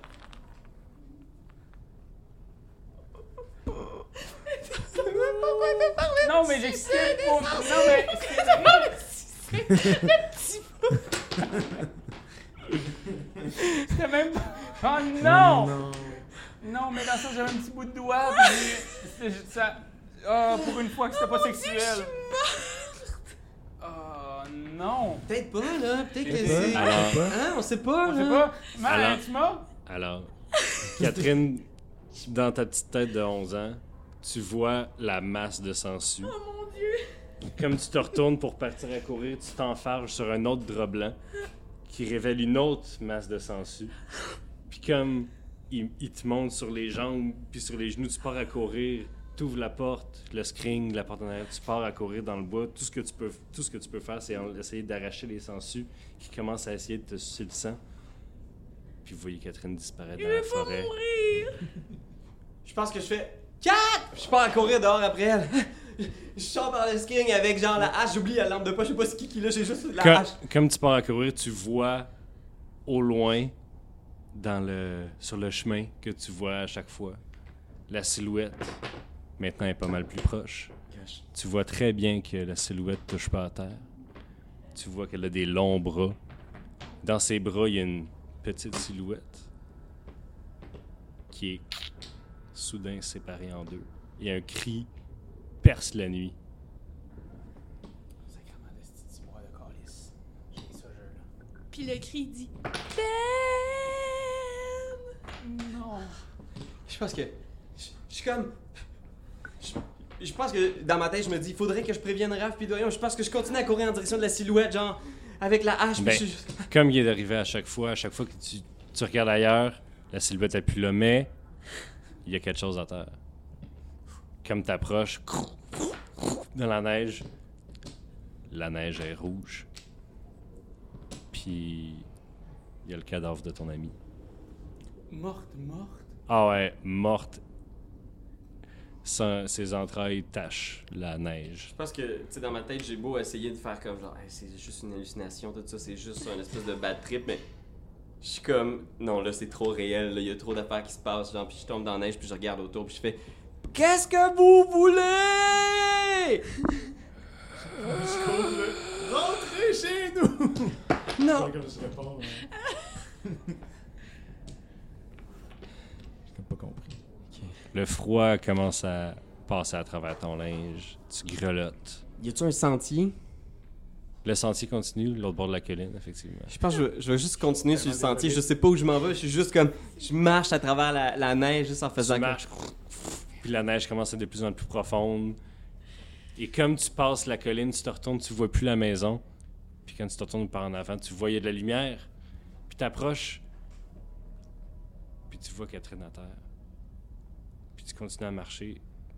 Non, mais j'explique pour. Non, mais. C'était même pas. Oh non! Non, mais dans ça, j'avais un petit bout de doigt, puis c'était juste ça. Ah, pour une fois que c'était pas sexuel. Oh non! Peut-être pas, là. Peut-être que pas. c'est. Alors, Hein, on sait pas, Je là. sais pas, Alors- Mal, tu m'as? Alors, Catherine, dans ta petite tête de 11 ans, tu vois la masse de sangsues. Oh mon Dieu. Comme tu te retournes pour partir à courir, tu t'enfarges sur un autre drap blanc qui révèle une autre masse de sangsues. Puis comme il, il te monte sur les jambes, puis sur les genoux, tu pars à courir, t'ouvres la porte, le screen, la porte en arrière, tu pars à courir dans le bois. Tout ce que tu peux, tout ce que tu peux faire, c'est en- essayer d'arracher les sangsues qui commencent à essayer de te sucer le sang. Puis vous voyez Catherine disparaître Je dans la veux pas forêt. mourir. Je pense que je fais 4! Je pars à courir dehors après elle. Je sors par le string avec genre la hache, j'oublie la lampe de poche, je sais pas ce qui qui là, j'ai juste la Comme, hache. comme tu pars à courir, tu vois au loin, dans le, sur le chemin que tu vois à chaque fois, la silhouette maintenant est pas mal plus proche. Tu vois très bien que la silhouette touche pas à terre. Tu vois qu'elle a des longs bras. Dans ses bras, il y a une petite silhouette qui est soudain séparée en deux. Et un cri perce la nuit. Sacrement de ce petit bois de calice. J'ai ce jeu-là. Puis le cri dit T'aimes. Non! Je pense que. Je je suis comme. Je, je pense que dans ma tête, je me dis, faudrait que je prévienne Raph puis Doyon. Je pense que je continue à courir en direction de la silhouette, genre avec la hache. puis Ben. je suis- Comme il est arrivé à chaque fois, à chaque fois que tu, tu regardes ailleurs, la silhouette est plus là, mais il y a quelque chose à terre. Comme t'approches, dans la neige, la neige est rouge. Puis il y a le cadavre de ton ami. Morte, morte? Ah ouais, morte. Sans- ses entrailles tachent la neige. Je pense que, tu sais, dans ma tête, j'ai beau essayer de faire comme genre, Hey, c'est juste une hallucination, tout ça, c'est juste un espèce de bad trip, mais je suis comme, non, là, c'est trop réel, là, il y a trop d'affaires qui se passent, genre, puis je tombe dans la neige, puis je regarde autour, puis je fais, qu'est-ce que vous voulez? Rentrez chez nous! Non! Comme je réponds. ouais. J'ai comme pas compris. Le froid commence à passer à travers ton linge. Tu grelottes. Y a-tu un sentier? Le sentier continue, l'autre bord de la colline, effectivement. Je pense que je vais- je vais juste continuer sur le sentier. Je sais pas où je m'en vais. Je suis juste comme. Je marche à travers la, la neige juste en faisant. Tu comme- marches, puis la neige commence à être de plus en plus profonde. Et comme tu passes la colline, tu te retournes, tu vois plus la maison. Puis quand tu te retournes par en avant, tu vois il y a de la lumière. Puis t'approches. Puis tu vois qu'elle traîne à terre. Puis tu continues à marcher.